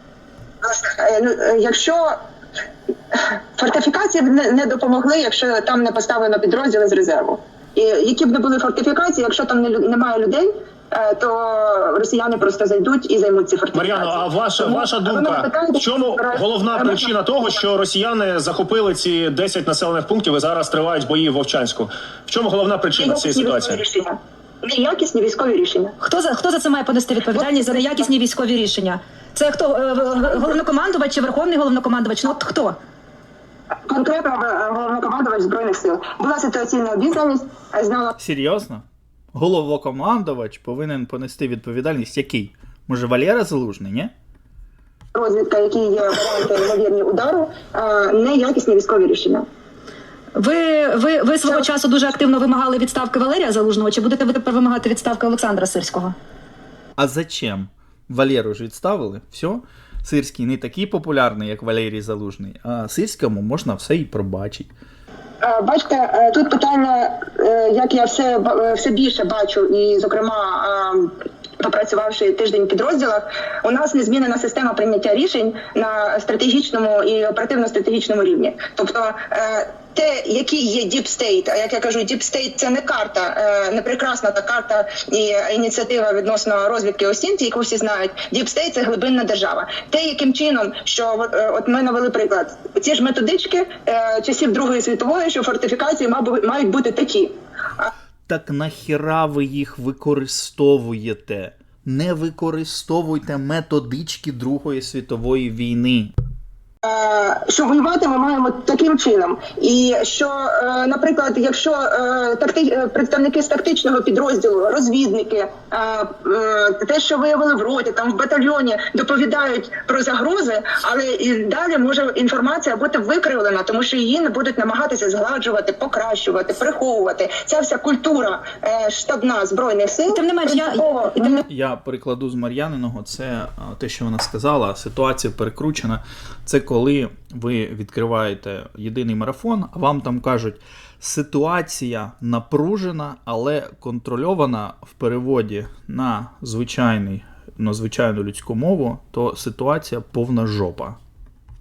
Е, ну, е, Якщо фортифікації б не, допомогли, якщо там не поставлено підрозділи з резерву. І які б не були фортифікації, якщо там немає людей, то росіяни просто зайдуть і займуть ці фортифікації. Мар'яно, а ваша Тому ваша думка в чому головна причина того, що росіяни захопили ці 10 населених пунктів і зараз тривають бої в Вовчанську? В чому головна причина цієї ситуації? Неякісні військові рішення. Хто за хто за це має понести відповідальність за неякісні військові рішення? Це хто е, головнокомандувач чи верховний головнокомандувач? Ну от хто? Конкретно е, головнокомандувач збройних сил була ситуаційна обізнаність, е, знала Серйозно? Головокомандувач повинен понести відповідальність який? Може Валера Залужний, ні? розвідка, які є варіанти ймовірні удару, неякісні військові рішення. Ви, ви, ви свого часу дуже активно вимагали відставки Валерія Залужного. Чи будете ви тепер вимагати відставки Олександра Сирського? А зачем? Валеру ж відставили, все. Сирський не такий популярний, як Валерій Залужний, а Сирському можна все і пробачити. Е, Бачите, е, тут питання, е, як я все, все більше бачу, і, зокрема, попрацювавши тиждень в підрозділах, у нас не змінена система прийняття рішень на стратегічному і оперативно-стратегічному рівні. Тобто те, який є State, а як я кажу, State – це не карта, е, не прекрасна та карта і ініціатива відносно розвідки Осінці, яку всі знають. State – це глибинна держава. Те, яким чином, що от, е, ми навели приклад, ці ж методички е, часів Другої світової, що фортифікації мають бути такі. Так нахіра ви їх використовуєте? Не використовуйте методички Другої світової війни. Е, що воювати ми маємо таким чином, і що, е, наприклад, якщо е, такти, представники з тактичного підрозділу, розвідники, те, що виявили в роті, там в батальйоні, доповідають про загрози, але і далі може інформація бути викривлена, тому що її не будуть намагатися згладжувати, покращувати, приховувати. Ця вся культура штабна збройних сил. Тим не менш, я принципово і Я перекладу з Мар'яниного, це те, що вона сказала. Ситуація перекручена. Це коли ви відкриваєте єдиний марафон, а вам там кажуть, ситуація напружена, але контрольована в переводі на звичайний, на звичайну людську мову, то ситуація повна жопа.